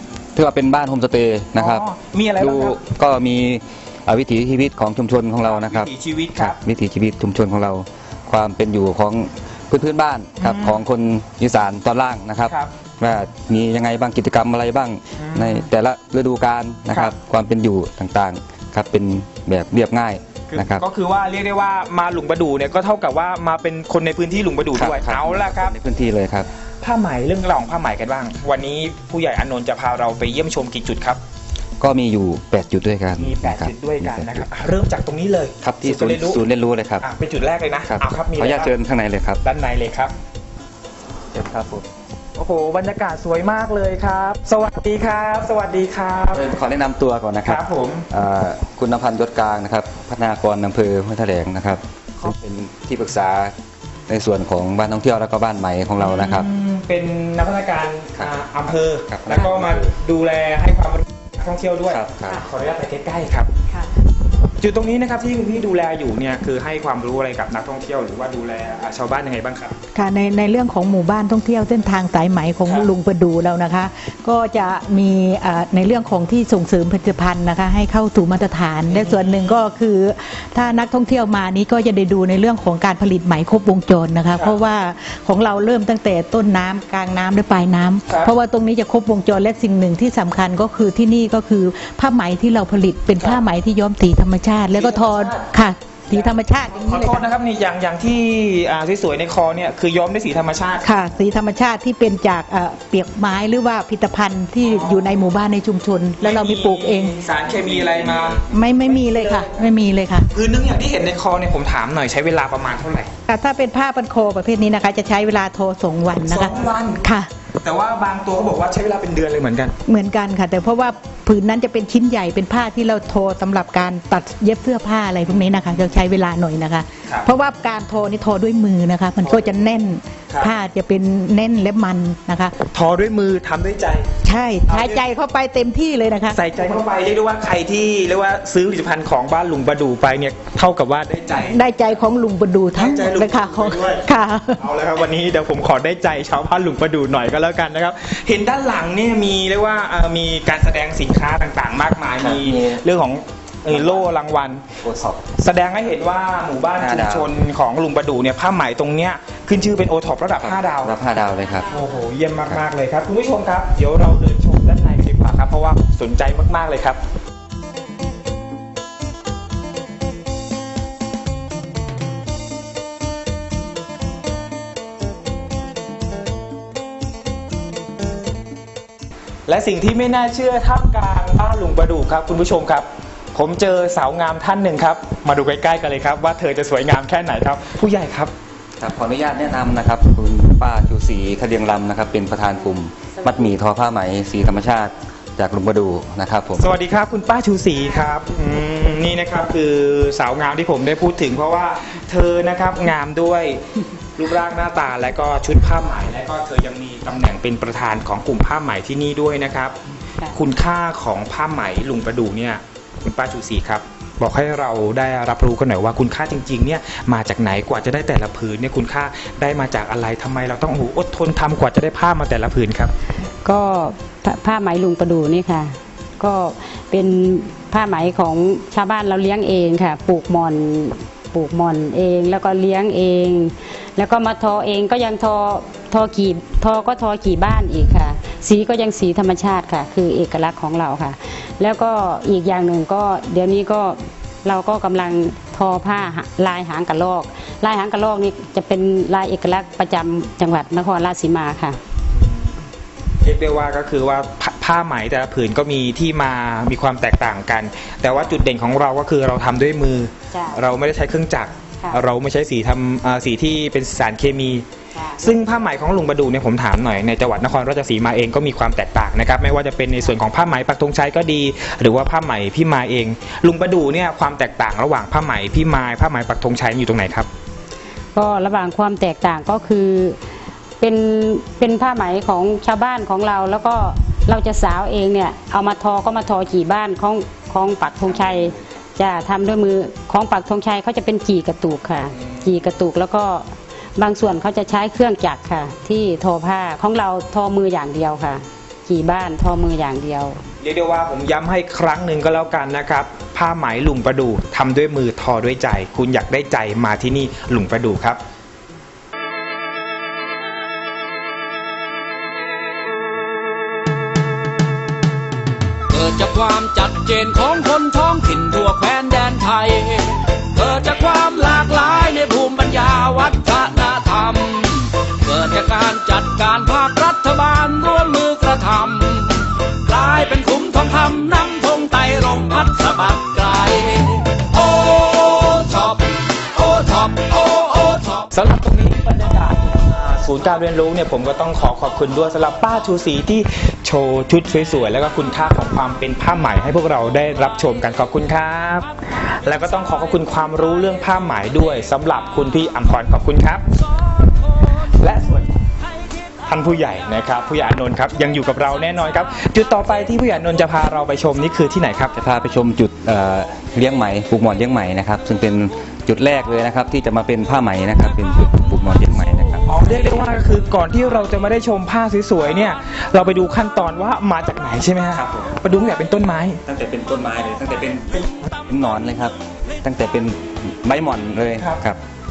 ถือว่าเป็นบ้านโฮมสเตย์นะครับอ๋อมีอะไรบ้างครับดูก็มี อ่าวิถีชีวิตของชุมชนของเรานะครับ วิถีชีวิตครับวิถีชีวิตชุมชนของเรา ความเป็นอยู่ของพื้นพื้นบ้านครับอืมของคนอีสานตอนล่างนะครับครับว่ามียังไงบ้างกิจกรรมอะไรบ้างอืมในแต่ละฤดูกาลนะคครัรับ บ ความเป็นอยู่ต่างๆครับเป็นแบบเรียบง่ายคือนะครับ ก็คือว่าเรียกได้ว่ามาหลุงประดูเนี่ยก็เท่ากับว่ามาเป็นคนในพื้นที่หลุงประดูด้วยครับเอาละครับ ในพื้นที่เลยครับ ผ้าไหมเรื่องราวของผ้าไหมกันบ้าง วันนี้ผู้ใหญ่อานนท์จะพาเราไปเยี่ยมชมกี่จุดครับ ก็มีอยู่ 8 จุดด้วยกันมีแปดครับจุดด้วยกันนะครับมีแปดอะเริ่มจากตรงนี้เลยจุดครับที่ศูนเรียย์นรู้ศูนย์เรียนรู้เลยครับอะเป็นจุดแรกเลยนะครับเอาครับมีขออนุญาตะไรเชิบ้ญข้างในเลยครับางด้านในเลยครับ เชิญครับผมโอ้โหบรรยากาศสวยมากเลยครับ สวัสดีครับ สวัสดีครับ ขอแนะนำตัวก่อนนะคครัรับผมอ่าคุณนภันธ์ยศกลางนะครับพัฒนากรอำเภอห้วยแถลงนะครับซึ่งเป็นที่ปรึกษาในส่วนของบ้านท่องเที่ยวแล้วก็บ้านใหม่ของเรานะครับ อืมเป็นนักพัฒนาการครับอ่าอำเภอ ครับแล้วก็มาดูแลให้ความรู้นัก ท่องเที่ยวด้วยครับครับขออนุญาตไปใกล้ๆครับ จุดตรงนี้นะครับที่คุณพี่ดูแลอยู่เนี่ยคือให้ความรู้อะไรกับนักท่องเที่ยวหรือว่าดูแลอ่าชาวบ้านยังไงบ้างครับ ค่ะในในเรื่องของหมู่บ้านท่องเที่ยวเส้นทางสายไหมของครับลุงประดูแล้วนะคะ ก็จะมีอ่าในเรื่องของที่ส่งเสริมผลิตภัณฑ์นะคะให้เข้าสู่มาตรฐาน และส่วนหนึ่งก็คือ ถ้านักท่องเที่ยวมานี้ก็จะได้ดูในเรื่องของการผลิตไหมครบวงจรนะคะ เพราะว่าของเราเริ่มตั้งแต่ต้นน้ำกลางน้ำและปลายน้ำครับเพราะว่าตรงนี้จะครบวงจรและสิ่งหนึ่งที่สำคัญก็คือที่นี่ก็คือผ้าไหมที่เราผลิตเป็นผ้าไหมที่ย้อมสีธรรมชาติแล้วก็ทอค่ะ สีธรรมชาติอย่างขอนี้เลยโทษค่ะนะครับนี่อย่างอย่างที่อ่าสวยๆในคอเนี่ยคือย้อมด้วยสีธรรมชาติ ค่ะ สีธรรมชาติที่เป็นจากเอ่อเปียกไม้หรือว่าผลิตภัณฑ์ที่อยู่ในหมู่บ้านในชุมชน แล้วเรามีปลูกเอง สารเคมีอะไรมา ไม่ไม่มีเลยค่ะ ไม่มีเลยค่ะพื้นนึงอย่างที่เห็นในคอเนี่ยผมถามหน่อยใช้เวลาประมาณเท่าไหร่ ค่ะถ้าเป็นผ้าปันโคประเภทนี้นะคะ จะใช้เวลาโทรสองวันนะคะสองวัน ค่ะ แต่ว่าบางตัวเขาบอกว่าใช้เวลาเป็นเดือนเลยเหมือนกัน เหมือนกันค่ะ แต่เพราะว่า ผืนนั้นจะเป็นชิ้นใหญ่เป็นผ้าที่เราโทรสำหรับการตัดเย็บเสื้อผ้าอะไรพวกนี้นะคะจะใช้เวลาหน่อยนะคะ เพราะว่าการโทรนี่โทรด้วยมือนะคะ มันก็จะแน่นครับผ้าจะเป็นแน่นและมันนะคะ ทอด้วยมือทำด้วยใจ ใช่ใช้ใจเข้าไปเต็มที่เลยนะคะ ใส่ใจเข้าไปเรียกได้ว่าใครที่เรียกว่าซื้อผลิตภัณฑ์ของบ้านลุงประดูไปเนี่ยเท่ากับว่าได้ใจ ได้ใจของลุงประดูทั้งหมดเลยค่ะได้ใจลุงประดูด้วยค่ะเอาเลยครับวันนี้เดี๋ยวผมขอได้ใจชาวบ้านหลุงประดูหน่อยก็แล้วกันนะครับ เห็นด้านหลังเนี่ยมีเรียกว่าเอ่อมีการแสดงสินค้าต่างๆ มากมายครับมีเรื่องของ เอ่อโล่รางวัล โอท็อป แสดงให้เห็นว่าหมู่บ้านห้าชุมดาว ชนของลุงประดูเนี่ยผ้าไหมตรงเนี้ยขึ้นชื่อเป็นโอท็อประดับ 5 ดาว รับห้าดาวเลยครับ โอ้โห เยี่ยมมาก ๆ เลยครับ คุณผู้ชมครับ เดี๋ยวเราเดินชมด้านในกันดีกว่าครับ เพราะว่าสนใจมาก ๆ เลยครับ และสิ่งที่ไม่น่าเชื่อท่ามกลางบ้านลุงประดูครับ คุณผู้ชมครับ ผมเจอสาวงามท่านหนึ่งครับ มาดูใกล้ๆกันเลยครับ ว่าเธอจะสวยงามแค่ไหนครับ ผู้ใหญ่ครับ ครับขออนุญาตแนะนำนะครับ คุณป้าชูศรีคเดียงลำนะครับ เป็นประธานกลุ่ม มัดหมี่ทอผ้าไหมสีธรรมชาติ จากลุงประดูนะครับผมสวัสดีครับ คุณป้าชูศรีครับอืมนี่นะครับคือสาวงามที่ผมได้พูดถึง เพราะว่าเธอนะครับงามด้วยรูปร่างหน้าตาและก็ชุดผ้าไหมและก็เธอยังมีตำแหน่งเป็นประธานของกลุ่มผ้าไหมที่นี่ด้วยนะครับค่ะคุณค่าของผ้าไหมลุงประดูเนี่ย คุณป้าชูศรีครับ บอกให้เราได้รับรู้กันหน่อยว่าคุณค่าจริงๆเนี่ยมาจากไหนกว่าจะได้แต่ละผืนเนี่ยคุณค่าได้มาจากอะไรทำไมเราต้องโอ้โหอดทนทำกว่าจะได้ผ้ามาแต่ละผืนครับ ก็ผ้าผ้าไหมลุงประดูนี่ค่ะ ก็เป็นผ้าไหมของชาวบ้านเราเลี้ยงเองค่ะ ปลูกหมอนปลูกหมอนเอง แล้วก็เลี้ยงเอง แล้วก็มาทอเองก็ยังทอทอกี่ทอก็ทอกี่บ้านอีกค่ะ สีก็ยังสีธรรมชาติค่ะ คือเอกลักษณ์ของเราค่ะ แล้วก็อีกอย่างหนึ่งก็เดี๋ยวนี้ก็เราก็กำลังทอผ้าลายหางกระรอก ลายหางกระรอกนี่จะเป็นลายเอกลักษณ์ประจำจังหวัดนครราชสีมาค่ะเรียกได้ว่าก็คือว่าผ้าผ้าไหมแต่ละผืนก็มีที่มามีความแตกต่างกัน แต่ว่าจุดเด่นของเราก็คือเราทำด้วยมือจ้ะเราไม่ได้ใช้เครื่องจักรค่ะเราไม่ใช้สีทำอ่าสีที่เป็นสารเคมีค่ะ ซึ่งผ้าไหมของลุงประดูเนี่ยผมถามหน่อยในจังหวัดนครราชสีมาเองก็มีความแตกต่างนะครับไม่ว่าจะเป็นในส่วนของผ้าไหมปักธงชัยก็ดี หรือว่าผ้าไหมพี่มายเอง ลุงประดูเนี่ยความแตกต่างระหว่างผ้าไหมพี่มายผ้าไหมปักธงชัยอยู่ตรงไหนครับ ก็ระหว่างความแตกต่างก็คือเป็นเป็นผ้าไหมของชาวบ้านของเราแล้วก็เราจะสาวเองเนี่ยเอามาทอก็มาทอกี่บ้านของของปักธงชัยจะทำด้วยมือของปักธงชัยเขาจะเป็นจีกระตุกค่ะ จีกระตุกแล้วก็ บางส่วนเขาจะใช้เครื่องจักรค่ะ ที่ทอผ้าของเราทอมืออย่างเดียวค่ะ กี่บ้านทอมืออย่างเดียว เรียกได้ว่าผมย้ำให้ครั้งหนึ่งก็แล้วกันนะครับ ผ้าไหมลุงประดูทำด้วยมือทอด้วยใจ คุณอยากได้ใจมาที่นี่ลุงประดูครับเกิดจากความจัดเจนของคนท้องถิ่นทั่วแคว้นแดนไทย เกิดจากความหลากหลายในภูมิปัญญาวัฒนธรรม เกิดจากการจัดการภาครัฐบาลร่วมมือกระทำกลายเป็นคุ้มทองคำนำธงไตรรงพัดสะบัดไกลโอ้ท็อปโอ้ท็อปโอ้โอ้ท็อปสำหรับตรงนี้บรรยากาศศูนย์การเรียนรู้เนี่ยผมก็ต้องขอขอบคุณด้วยสำหรับป้าชูศรีที่โชว์ชุดสวยๆแล้วก็คุณค่าของความเป็นผ้าไหมให้พวกเราได้รับชมกันขอบคุณครับ แล้วก็ต้องขอขอบคุณความรู้เรื่องผ้าไหมด้วยสำหรับคุณพี่อัมพรขอบคุณครับ และส่วนท่านผู้ใหญ่นะครับ ผู้ใหญ่อานนท์ครับยังอยู่กับเราแน่นอนครับ จุดต่อไปที่ผู้ใหญ่อานนท์จะพาเราไปชมนี่คือที่ไหนครับ จะพาไปชมจุดเอ่อเลี้ยงไหมปลูกหมอนเลี้ยงไหมนะครับ ซึ่งเป็นจุดแรกเลยนะครับ ที่จะมาเป็นผ้าไหมนะครับ เป็นจุดปลูกหมอนเลี้ยงไหม เรียกได้ว่าก็คือก่อนที่เราจะมาได้ชมผ้าสวยๆเนี่ย เราไปดูขั้นตอนว่ามาจากไหนใช่ไหมฮะครับผมไปดูตั้งแต่เป็นต้นไม้ ตั้งแต่เป็นต้นไม้เลย ตั้งแต่เป็นเป็นหนอนเลยครับ ตั้งแต่เป็นใบหม่อนเลยครับ ครับ